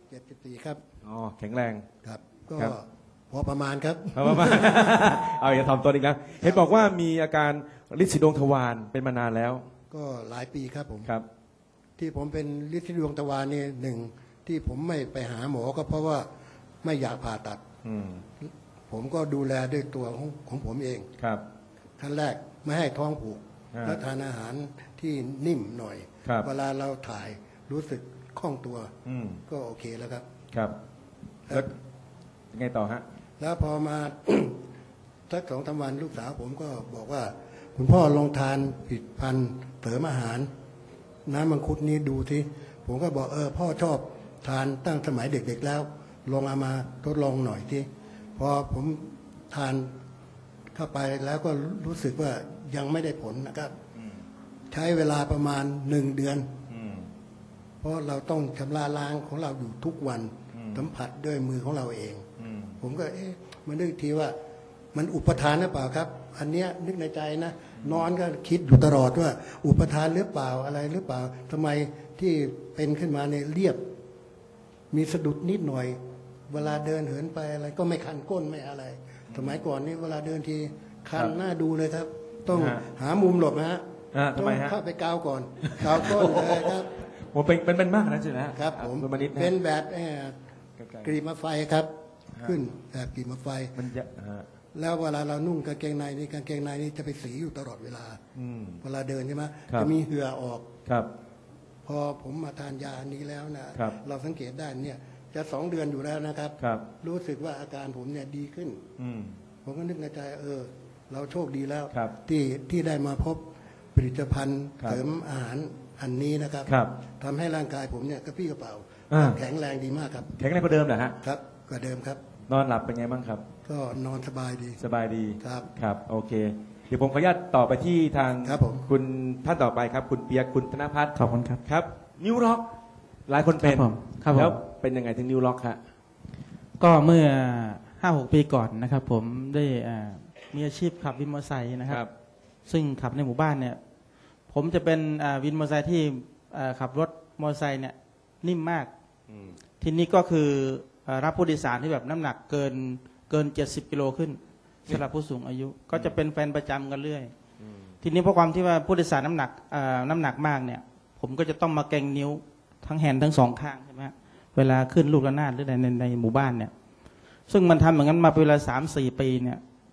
เจ็ดสิบสี่ครับอ๋อแข็งแรงครับ ก็ครับ พอประมาณครับเอามาเอาอย่าทำตัวอีกแล้วเห็นบอกว่ามีอาการลินสีดวงทวารเป็นมานานแล้วก็หลายปีครับผม ครับที่ผมเป็นลิซิดวงตะวันนี่หนึ่งที่ผมไม่ไปหาหมอก็เพราะว่าไม่อยากผ่าตัด อืมผมก็ดูแลด้วยตัวของของผมเองครับขั้นแรกไม่ให้ท้องผูกอ่า แล้วทานอาหารที่นิ่มหน่อย ครับเวลาเราถ่ายรู้สึกคล่องตัวอืม ก็โอเคแล้วครับ ครับ แล้วยังไงต่อฮะ แล้วพอมา สักสองสามวันลูกสาวผมก็บอกว่า คุณพ่อลองทานผลิดพันธุ์เสริมอาหาร น้ำมังคุดนี้ดูที่ผมก็บอกเออพ่อชอบทานตั้งสมัยเด็กๆแล้ว ลองเอามาทดลองหน่อยที่พอผมทานเข้าไปแล้วก็รู้สึกว่า ยังไม่ได้ผลนะครับ ใช้เวลาประมาณหนึ่งเดือนอืมเพราะเราต้องชำระล้างของเราอยู่ทุกวันอืมสัมผัสด้วยมือของเราเองอืมผมก็เอ๊ะมันนึกอีกทีว่า มันอุปทานหรือเปล่าครับ อันเนี้ยนึกในใจนะนอนก็คิดอยู่ตลอดว่า อุปทานหรือเปล่าอะไรหรือเปล่าทำไมที่เป็นขึ้นมาในยเรียบ มีสะดุดนิดหน่อย เวลาเดินเหินไปอะไร ก็ไม่คันก้นไม่อะไร สมัยก่อนนี่เวลาเดินทีคันหน้าดูเลยครับ ต้องหามุมหลบนะฮะอ่าต้ทำองไมฮะเข้าไปกาวก่อนกาวก้นเลยครับผมเป็นเป็นเป็นมากนะใช่ไหมฮะครับผมคุณมานิดนะเป็นแบบเอ่อใกล้กรีบมาไฟครับฮะขึ้นแบบกรีบมาไฟๆมันจะฮะแล้วเวลาเรานุ่งกางเกงในนี่กางเกงในนี่จะไปสีอยู่ตลอดเวลาอืมเวลาเดินใช่ไหมครับจะมีเหือออกครับ พอผมมาทานยานี้แล้วนะครับเราสังเกตได้เนี่ย จะสองเดือนอยู่แล้วนะครับครับรู้สึกว่าอาการผมเนี่ยดีขึ้นอืมผมก็นึกในใจเออ เราโชคดีแล้วครับที่ที่ได้มาพบผลิตภัณฑ์ครับเสริมอาหารอันนี้นะครับครับทำให้ร่างกายผมเนี่ยกระปรี้กระเป๋าอ่า แข็งแรงดีมากครับแข็งแรงกว่าเดิมเหรอฮะ ครับกว่าเดิมครับ นอนหลับเป็นไงบ้างครับ ก็นอนสบายดี สบายดีครับ ครับ โอเค เดี๋ยวผมขออนุญาตต่อไปที่ทางครับผมคุณท่านต่อไปครับ คุณเปียกคุณธนพัฒน์ขอบคุณครับ ครับ นิ้วล็อก หลายคนเป็นครับผมครับผม แล้วเป็นยังไงถึงนิ้วล็อกฮะ ก็เมื่อห้าหกปีก่อนนะครับ ผมได้อ่า มีอาชีพขับวินมอเตอร์ไซค์นะครับ ซึ่งขับในหมู่บ้านเนี่ย ผมจะเป็นอ่าวินมอเตอร์ไซค์ที่อ่าขับรถมอเตอร์ไซค์เนี่ยนิ่มมากอืมทีนี้ก็คืออ่ารับผู้โดยสารที่แบบน้ำหนักเกินเกิน70กิโลขึ้นสำหรับผู้สูงอายุ ก็จะเป็นแฟนประจำกันเรื่อยอืมทีนี้เพราะความที่ว่าผู้โดยสารน้ำหนักอ่าน้ำหนักมากเนี่ย ผมก็จะต้องมาเกรงนิ้วทั้งแฮนด์ทั้งสองข้างใช่ไหมฮะเวลาขึ้นลูกระนาดหรือในในในหมู่บ้านเนี่ย ซึ่งมันทำอย่างนั้นมาเป็นเวลาสามสี่ปีเนี่ย